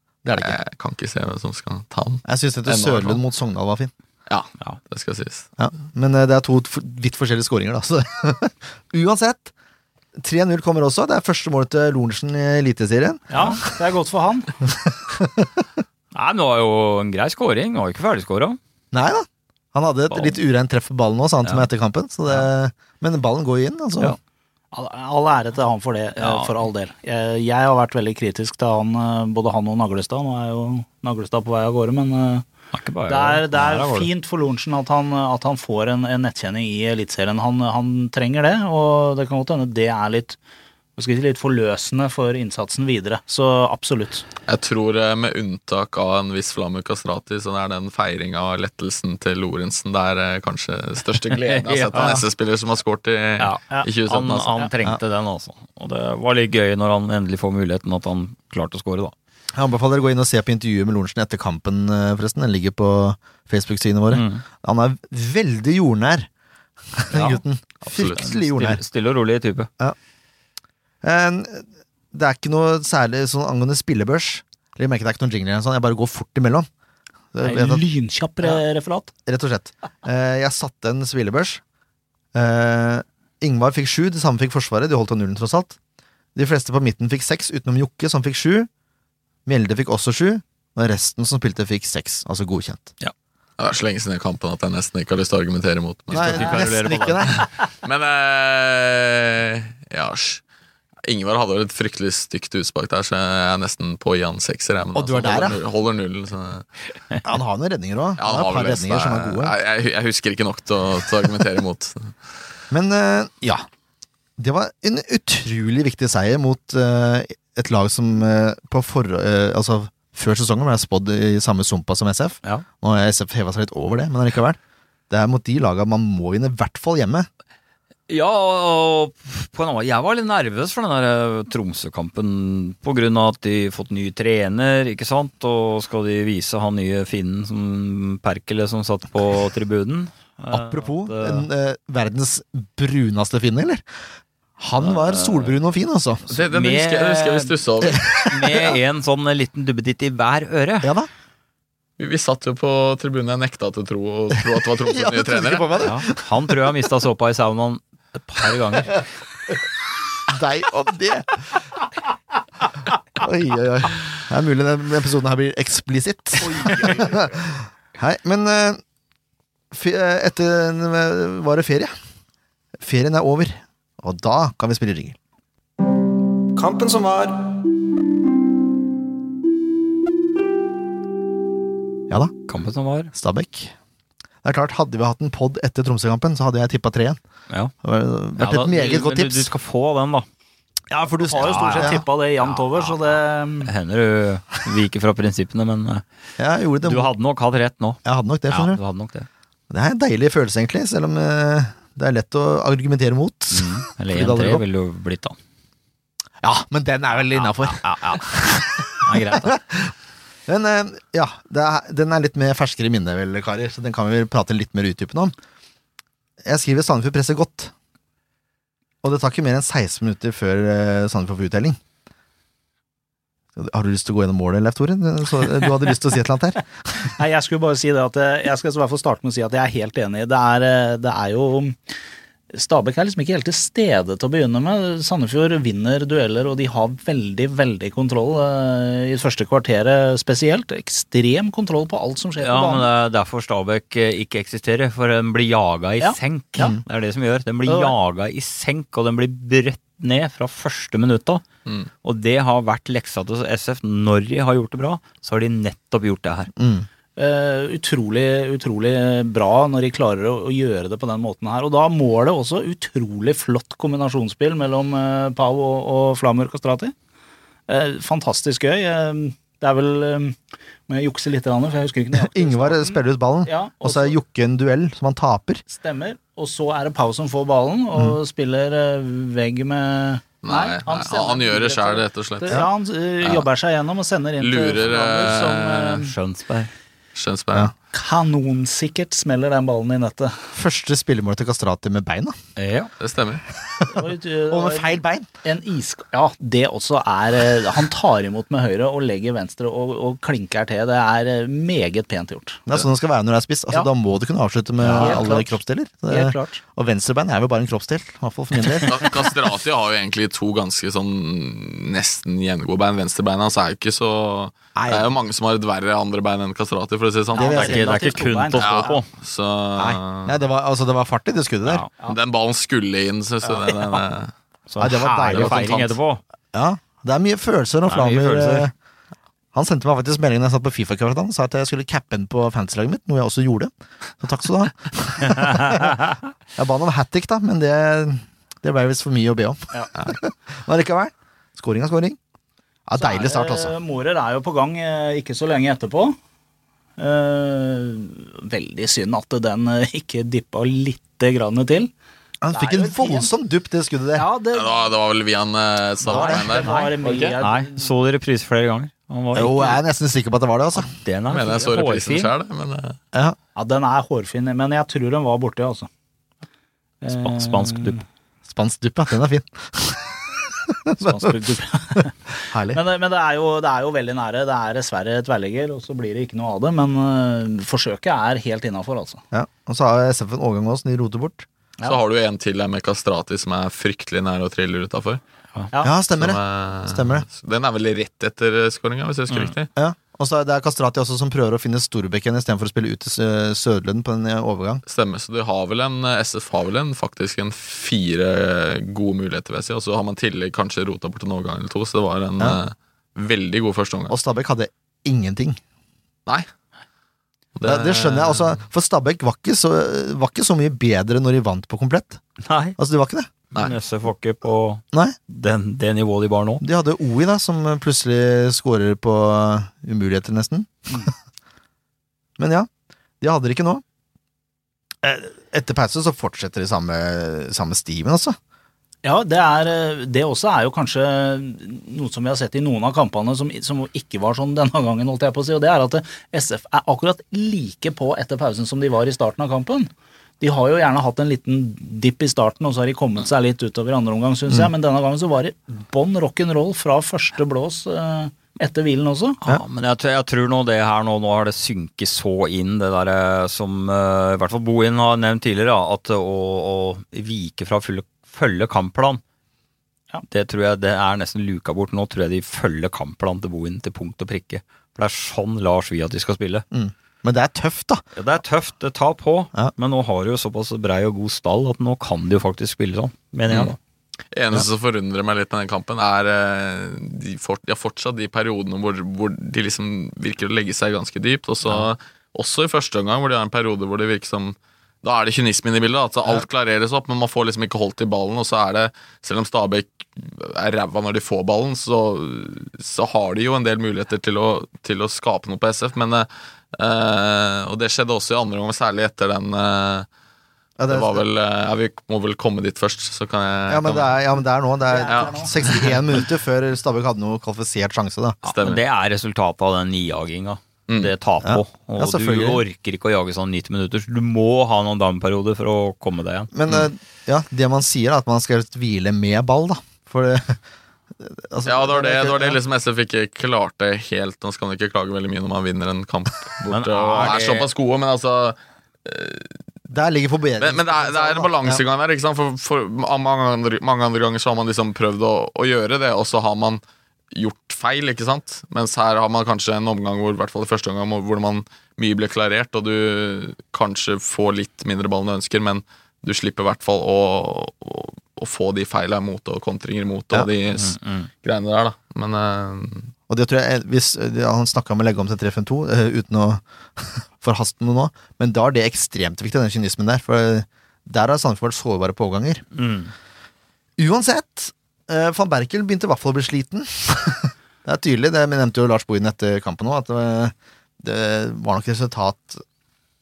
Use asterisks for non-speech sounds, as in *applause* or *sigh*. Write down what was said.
Det er det ikke. Jeg kan ikke se hvem som skal ta den. Jeg syns dette Ennå, i hvert fall. Sørlund mot Sogndal var fin. Ja, Ja. det skal sies. Ja, men eh, det er to f- vidt forskjellige skåringer, da. Så. *laughs* Uansett. 3-0 kommer også. Det er første målet til Lorentzen i Eliteserien. Ja, det er godt for han. Nei, men det var jo en grei scoring. Det Var jo ikke ferdigskåra. Nei da. Han hadde et Ballen. litt ureint treff på ballen òg, sa han til Ja. meg etter kampen. Så det, men ballen går jo inn, altså. Ja. All- All ære til han for det, eh, Ja. for all del. Jeg, jeg har vært veldig kritisk til han, eh, både han og Naglestad. Nå er jo Naglestad på vei av gårde, men eh, det er, det er fint for Lorentzen at, han- at han får en, en nettkjenning i Eliteserien. Han, han trenger det, og det kan godt hende det er litt hva skal jeg si, litt forløsende for innsatsen videre. Så absolutt. Jeg tror eh, med unntak av en viss Flamu Kastrati, så det er den feiringa av lettelsen til Lorentzen det er eh, kanskje største gleden *laughs* jeg har sett av en SS-spiller som har skåret i, Ja. i 2017. Han, altså. han trengte den, altså. Og det var litt gøy når han endelig får muligheten, at han klarte å score, da. Jeg anbefaler dere å gå inn og se på intervjuet med Lorentzen etter kampen, eh, forresten. Den ligger på Facebook-sidene våre. Mm. Han er veldig jordnær, *laughs* den Ja, gutten. absolutt. Fryktelig jordnær. Stille, stille og rolig type. En- Det er ikke noe særlig sånn angående spillebørs. Jeg merker det er ikke noen jingler eller noe sånt. Jeg bare går fort imellom. Så jeg Det vet er at- Lynkjapp re- referat. Rett og slett. Eh, jeg satte en spillebørs. Eh, Ingvar fikk sju, det samme fikk Forsvaret. De holdt av nullen, tross alt. De fleste på midten fikk seks, utenom Jokke, som fikk sju. Mjelde fikk også sju. Og resten som spilte, fikk seks. Altså godkjent. Det er så lenge siden den kampen at jeg nesten ikke har lyst til å argumentere imot. Men, Nei, ikke nesten kverulere på ikke, nei. men eh, ja, sj. Ingvar hadde vel et fryktelig stygt utspark der, så jeg er nesten på i han sekser. jeg, Men Og du er altså, der, holder, null- holder nullen. Så. Han har noen redninger òg. Ja, Han har et par vel resten, redninger som er jeg- gode. Jeg, jeg, jeg husker ikke nok til å, til å argumentere imot. Men eh, ja. Det var en utrolig viktig seier mot eh, et lag som eh, på for, eh, altså, før sesongen ble spådd i samme sumpa som SF. Ja. Nå har SF heva seg litt over det, men allikevel. Det er mot de laga man må vinne, i hvert fall hjemme. Ja, og på en annen Jeg var litt nervøs for den der eh, Tromsø-kampen på grunn av at de har fått ny trener, ikke sant, og skal de vise han nye finnen som Perkele som satt på tribunen. *laughs* Eh, Apropos at, eh, en, eh, verdens bruneste finne, eller? Han var eh, solbrun og fin, altså. Det, det, det husker jeg, det husker jeg vi stussa over. Med en sånn liten duppeditt i hver øre. Ja da. Vi, vi satt jo på tribunen jeg nekta til å tro, og tro at det var *laughs* Tromsøs Ja, nye det trodde trenere. ikke på meg, du. Ja, han tror jeg har mista såpa i saunaen et par ganger. Deg og det. Oi, oi, oi. Det er mulig denne episoden her blir eksplisitt. Hei, men eh, fe- eh, etter eh, var det ferie. Ferien er over, og da kan vi spille ringer. Kampen som var. Ja da, Kampen som var. Stabæk. Det er klart, Hadde vi hatt en pod etter Tromsø-kampen, så hadde jeg tippa tre igjen. Ja. Det var- det vært Ja, da- et meget godt men du, tips. du skal få den, da. ja, for du Har jo stort sett ja, tippa det jevnt over, så det mm. Det hender du viker fra prinsippene, men eh, ja, jeg gjorde det. du hadde nok hatt rett nå. Jeg hadde nok det. Ja, skjønner du hadde nok det. *laughs* du. Det er en deilig følelse, egentlig, selv om eh, det er lett å argumentere mot. Mm. Eller Fordi det hadde 1-3 gått. ville jo blitt, da. Ja, men den er vel innafor. Ja, ja. Det er greit, da. Men eh, ja, det er, den er litt mer ferskere i minnet, vel, karer. Så den kan vi vel prate litt mer utdypende om. Jeg skriver Sandefjord presser godt. Og det tar ikke mer enn 16 minutter før eh, Sandefjord får uttelling. Har du lyst til å gå gjennom målet, Leif Tore? Så, eh, Du hadde lyst til å si et eller annet her? Nei, jeg skulle bare si det at eh, jeg skal i hvert fall starte med å si at jeg er helt enig. Det er, eh, det er jo Stabæk er liksom ikke helt til stede til å begynne med. Sandefjord vinner dueller, og de har veldig, veldig kontroll eh, i det første kvarteret spesielt. Ekstrem kontroll på alt som skjer Ja, på men banen. det er derfor Stabæk eh, ikke eksisterer, for den blir jaga i Ja, senk. ja. Det er det som gjør. Den blir Ja, det var jaga i senk, og den blir brøtt ned fra første minutt av. Mm. Og det har vært leksa til SF. Når de har gjort det bra, så har de nettopp gjort det her. Mm. eh, utrolig, utrolig bra når de klarer å, å gjøre det på den måten her. Og da må det også utrolig flott kombinasjonsspill mellom eh, Pau og, og Flamur Kastrati. Eh, fantastisk gøy. Eh, det er vel eh, Må jeg jukse litt, grann, for jeg husker ikke *laughs* nøyaktig. Ingvar spiller ut ballen, Ja, og så er Jokke en duell som han taper. Stemmer. Og så er det Pau som får ballen, og Mm. spiller eh, vegg med Nei, nei, han, sender- gjør det sjæl, rett og slett. Ja, han eh, jobber seg gjennom og sender inn til Lurer, Flamur, eh, som eh, Skjønsberg. Skjønnsberg. Ja. kanonsikkert smeller den ballen i nettet. Første spillemål til Kastrati med beina. Ja. Det stemmer. Det var ut- det Og var med feil bein! En isk... Ja, det også er eh, Han tar imot med høyre og legger venstre og, og klinker til. Det er eh, meget pent gjort. Det er sånn det skal være når det er spiss. Altså, Ja. Da må du kunne avslutte med Ja, helt alle klart. kroppsdeler. Så Helt Det, klart. og venstrebein er jo bare en kroppsdel, i hvert fall for min *laughs* del. Ka- Kastrati har jo egentlig to ganske sånn nesten jevngode bein. Venstrebeina hans er jo ikke så Nei. Det er jo mange som har et verre andre bein enn Kastrati, for å si det sånn. Det vil Det jeg er ikke, det er ikke kun til å stå på. Ja, så Nei, Nei det, var, altså, det var fart i det skuddet der. Den ballen skulle inn, syns du. Den, *laughs* den, den, Så Nei, det var herlig deilig feiring kontant. etterpå. Ja, Det er mye følelser når Det er mye Flammer følelser. eh, Han sendte meg faktisk meldingen da jeg satt på Fifa-kvartalet og sa at jeg skulle cappe den på fantasy-laget mitt, noe jeg også gjorde. Så takk skal du ha. *laughs* jeg ba han om hat trick, da, men det, det ble visst for mye å be om. *laughs* men allikevel. Scoring er scoring. Ja, deilig start, altså. Eh, Morer er jo på gang eh, ikke så lenge etterpå. Eh, veldig synd at den eh, ikke dippa lite grann til. Han fikk det er en jo fint. voldsom dupp, det skuddet der. Ja, det det, var, det var vel via en eh, stavbein der. var mye Nei, så dere reprise flere ganger? Han var Jo, ikke- jeg er nesten sikker på at det var det, altså. den Mener jeg så reprisen sjøl, men eh, Ja. Ja, den er hårfin, men jeg tror den var borti, altså. Spa eh, spansk dupp. Spansk dupp, ja. Den *laughs* er fin. Spansk dupp. *laughs* Herlig. Men, men det, er jo, det er jo veldig nære. Det er dessverre tverrligger, og så blir det ikke noe av det. Men øh, forsøket er helt innafor, altså. Ja. Og så har SF en overgang også, som de roter bort. Ja. så har du jo en til her med Kastrati som er fryktelig nær å trille utafor. Ja, stemmer det. Stemmer eh, Den er vel rett etter skåringa, hvis jeg husker riktig. Ja. Og så er det Kastrati også som prøver å finne Storbekken istedenfor å spille ut til Sø- Søderlund på en eh, overgang. Stemmer. Så du har vel en, SF har vel en, faktisk en fire gode muligheter, vil jeg si. Og så har man tidlig kanskje rota bort en overgang eller to, så det var en Ja. eh, veldig god første omgang. Og Stabæk hadde ingenting. Nei. Det, det skjønner jeg. Altså, for Stabæk var ikke, så, var ikke så mye bedre når de vant på komplett. Nei. Altså, de var ikke det. Nei. Nøsse får ikke på Nei. den, det nivået de var nå. De hadde Oi, da, som plutselig skårer på eh, umuligheter, nesten. Mm. *laughs* Men ja, de hadde det ikke nå. Eh, Etter pause så fortsetter de samme, samme stimen, altså. Ja, det, er, øh, det også er jo kanskje noe som vi har sett i noen av kampene som, som ikke var sånn denne gangen, holdt jeg på å si. Og det er at SF er akkurat like på etter pausen som de var i starten av kampen. De har jo gjerne hatt en liten dipp i starten, og så har de kommet seg litt utover i andre omgang, syns jeg. Men denne gangen så var det bånn rock'n'roll fra første blås øh, etter hvilen også. Ja, Ah, men jeg, tror- jeg tror nå det her nå, nå har det synket så inn, det derre som eh, i hvert fall Bohin har nevnt tidligere, da, at å, å vike fra å følge, følge kampplan Ja. Det tror jeg det er nesten luka bort. Nå tror jeg de følger kampplanen til Bohin til punkt og prikke. For det er sånn Lars vil at de skal spille. Men det er tøft, da. Ja, det er tøft, det tar på, Ja. men nå har de jo såpass brei og god stall at nå kan de jo faktisk spille sånn, mener jeg da. eneste som forundrer meg litt med den kampen, er eh, de, fort, de har fortsatt de periodene hvor, hvor de liksom virker å legge seg ganske dypt. Også, også i første omgang, hvor de har en periode hvor det virker som da er det kynismen i bildet. Altså alt klareres opp, men man får liksom ikke holdt i ballen. Og så er det, selv om Stabæk er ræva når de får ballen, så, så har de jo en del muligheter til å, til å skape noe på SF. Men, eh, eh, og det skjedde også i andre omgang, særlig etter den eh, Ja, det var vel, eh, ja, Vi må vel komme dit først, så kan jeg ja, men det er, ja, men det er nå. Det er Ja. 61 minutter før Stabæk hadde noe kvalifisert sjanse, da. Ja, men det er resultatet av den nijaginga. Det tar på. Ja, Og du selvfølgelig. orker ikke å jage sånn 90 minutter, så du må ha noen down-perioder for å komme deg igjen. Men Mm. eh, ja, det man sier, er at man skal hvile med ball, da. For det altså, Ja, det var er det, ikke- det, var det ja. liksom SF ikke klarte helt. Nå skal man ikke klage veldig mye når man vinner en kamp Men borte er og er det- såpass gode, men altså Der ligger forbedringen. Men, men det, er, det er en balansegang der, ikke sant? For, for mange, andre, mange andre ganger så har man liksom prøvd å, å gjøre det, og så har man gjort feil, ikke sant? Mens her har man kanskje en omgang hvor, i hvert fall i første omgang, hvor man mye blir klarert, og du kanskje får litt mindre ball enn du ønsker, men du slipper i hvert fall å, å, å få de feilene imot, og kontringer imot, og de s- greiene der, da. Men eh, Og det tror jeg, hvis eh, ja, Han snakka om å legge om til 352 eh, uten å *laughs* forhaste noe nå, men da er det ekstremt viktig, den kynismen der. For eh, der har Sandefjord vært sårbare påganger. Uansett, eh, van Berkel begynte i hvert fall å bli sliten. *laughs* det er tydelig. Det vi nevnte jo Lars Bohin etter kampen òg, at det, det var nok resultat